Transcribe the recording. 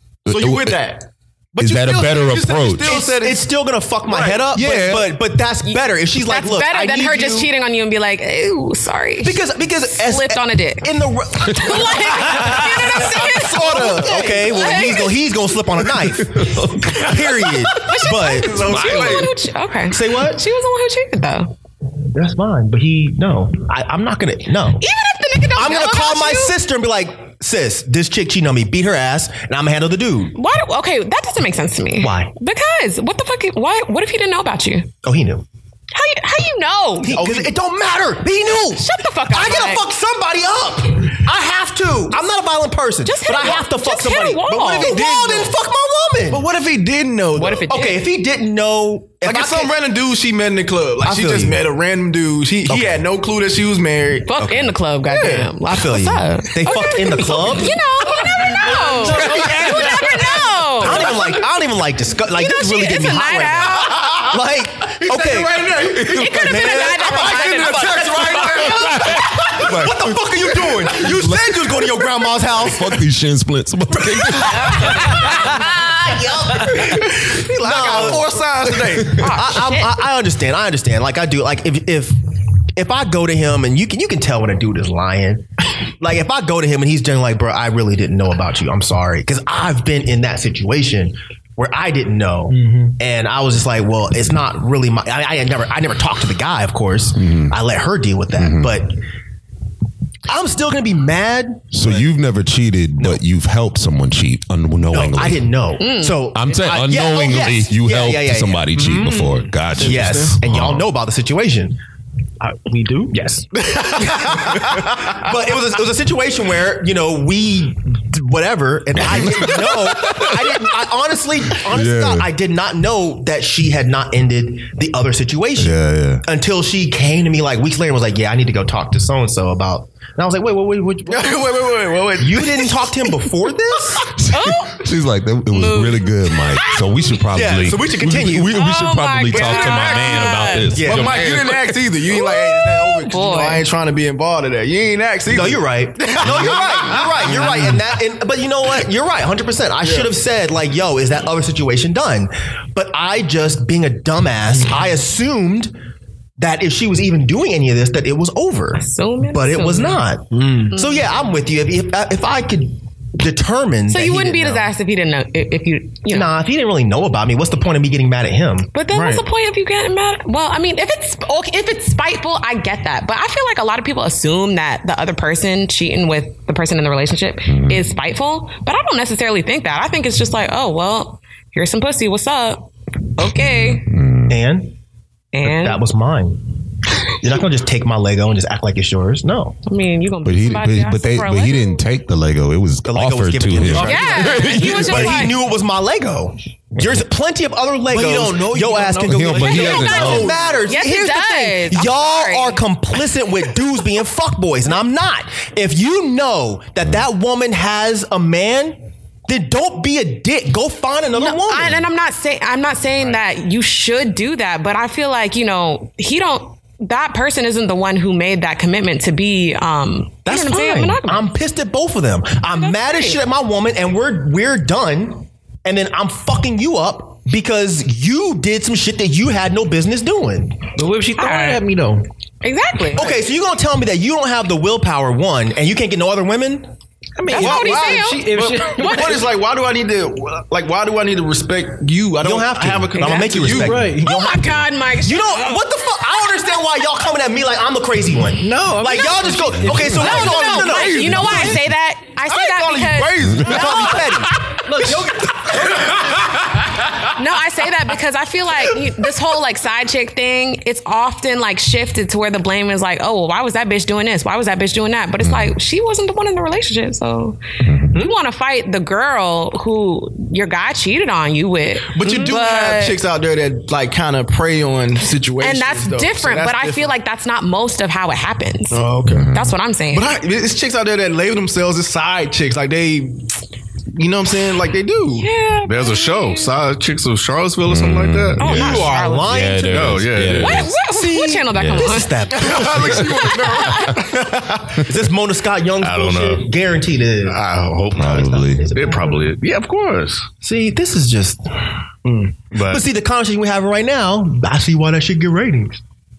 So you with that? But Is you that a still- better you still- you approach? still said It's still gonna fuck my Right. head up. Yeah. but but, but that's better. If she's like, That's look, better I than need her just you- cheating on you and be like, ooh, sorry. Because because as- Slipped on a dick. in the ru- like, you know what I'm saying? sorta okay. Well, Like- he's gonna he's gonna slip on a knife. Period. But She was the one who che- okay. Say what? She was the one who cheated though. that's fine. But he no, I, I'm not gonna no. Even if the nigga don't I'm know gonna call about my you, sister and be like, sis, this chick cheating on me. Beat her ass, and I'm gonna handle the dude. Why? do- Okay, that doesn't make sense to me. Why? Because what the fuck? Why? What if he didn't know about you? Oh, he knew. How you? How you know? Oh, He- 'cause it don't matter. He knew. Shut the fuck up, I gotta Mike. fuck somebody up. I have to. I'm not a violent person. Just hit but a I wall. have to fuck Just hit a somebody. wall. But what if he But didn't? Well, then fuck my woman. But what if he didn't know? What though? if it? okay, did? if he didn't know, if Like I it's some could- random dude she met in the club. Like I she feel just you. met a random dude. She he had no clue that she was married. Fuck in the club, goddamn. Like, I feel what's you. up? They fucked in the club. You know, you never know. you never I know. don't even like. I don't even like discuss. Like Oh. You know, this she, really get it's me a hot night right now. out. Like okay, It could have been a night out. I'm about to text right now. What the fuck are you doing? You said you was going to your grandma's house. Fuck these shin splints. I'm about to take this. no, Four signs today. I, I, I, I understand. I understand. Like I do. Like if if if I go to him and you can you can tell when a dude is lying. like if I go to him and he's generally like, bro, I really didn't know about you. I'm sorry, because I've been in that situation where I didn't know, and I was just like, well, it's not really my. I, I had never I never talked to the guy. Of course, I let her deal with that, but. I'm still gonna be mad. So you've never cheated, but you've helped someone cheat unknowingly. I didn't know. So I'm saying I- yeah, oh, unknowingly yes. you Yeah, helped yeah, yeah, yeah. somebody cheat before. Gotcha. Yes, and y'all know about the situation. we do. Yes, but it was a, it was a situation where you know we d- whatever, and I didn't know. I didn't. I honestly, honestly, Yeah. I did not know that she had not ended the other situation Yeah, yeah. until she came to me like weeks later and was like, "Yeah, I need to go talk to so and so about." And I was like, "Wait, wait, wait, wait, wait, wait, wait, wait, wait! You didn't talk to him before this?" She's like, that, it was really good, Mike. So we should probably. Yeah, so we should continue. We, we should Oh my probably talk to my God. man about this. Yeah. But Your Mike, you man- didn't act either. You ain't like, hey, that over. 'cause, you know, boy. I ain't trying to be involved in that. You ain't act either. No, you're right. No, you're right. You're right. You're right. And that. And, but you know what? You're right. Hundred percent. I should have said like, "Yo, is that other situation done?" But I just being a dumbass, Mm-hmm. I assumed that if she was even doing any of this, that it was over. Assuming, but it was assuming. not. Mm. So yeah, I'm with you. If if, if I could determine, So that you he wouldn't beat didn't his know. ass if he didn't know. If if you, you know. Nah, if he didn't really know about me, what's the point of me getting mad at him? But then what's the point of you getting mad? Well, I mean, if it's okay, if it's spiteful, I get that. But I feel like a lot of people assume that the other person cheating with the person in the relationship is spiteful. But I don't necessarily think that. I think it's just like, oh well, here's some pussy. What's up? Okay, And and that was mine. You're not gonna just take my Lego and just act like it's yours. No. I mean, you gonna But beat he, somebody but, ass but they, for a but leg? he didn't take the Lego. It was Lego was offered given to to him. him. Yeah, he was just But like, he knew it was my Lego. There's plenty of other Legos. don't know. You Your don't ass know. can go. He get don't- but it. he it doesn't doesn't know. matter. Yes, it Here's the thing. does. I'm Y'all sorry. are complicit with dudes being fuckboys, and I'm not. If you know that that woman has a man, then don't be a dick. Go find another woman. I, and I'm not saying I'm not saying that you should do that, but I feel like you know he don't. That person isn't the one who made that commitment to be. Um, That's you know what I'm saying, fine. monogamous. I'm pissed at both of them. I'm That's mad right. as shit at my woman, and we're we're done. And then I'm fucking you up because you did some shit that you had no business doing. But what if she throwing Alright. it at me though? exactly. Okay, so you're gonna tell me that you don't have the willpower one, and you can't get no other women? I mean, That's why- what he why said. if she- if But she- the point is like, why do I need to like? Why do I need to respect you? I You don't, don't have to. have a I'm gonna make you connection to respect me. Right. You Oh don't my have to. God, Mike! You don't. What the fuck? I don't understand why y'all coming at me like I'm the crazy one. No, I'm like y'all not. just go. Okay, so No, let's go- no, no, Mike, You know why I say that? I say I ain't that calling you because crazy. Call me petty. Look, yo- No, I say that because I feel like you, this whole like side chick thing, it's often like shifted to where the blame is like, oh, well, why was that bitch doing this? Why was that bitch doing that? But it's like she wasn't the one in the relationship, so you want to fight the girl who your guy cheated on you with. But you do But- have chicks out there that like kind of prey on situations, and that's though. So different. that's but I feel different. like that's not most of how it happens. Oh, okay. That's what I'm saying. But I, it's chicks out there that label themselves as side chicks, like they, you know what I'm saying, like they do. yeah. There's a show, Side Chicks of Charlottesville or something like that. Oh, not You are- Charlotte. Yeah, there No, is. yeah, yeah. there What, is. what, what channel that come on? Is this Mona Scott Young? I don't bullshit? know. Guaranteed it is. I hope Probably. not. It probably is. Yeah, of course. See, this is just. mm. But But see, the conversation we're having right now, I see why that should get ratings.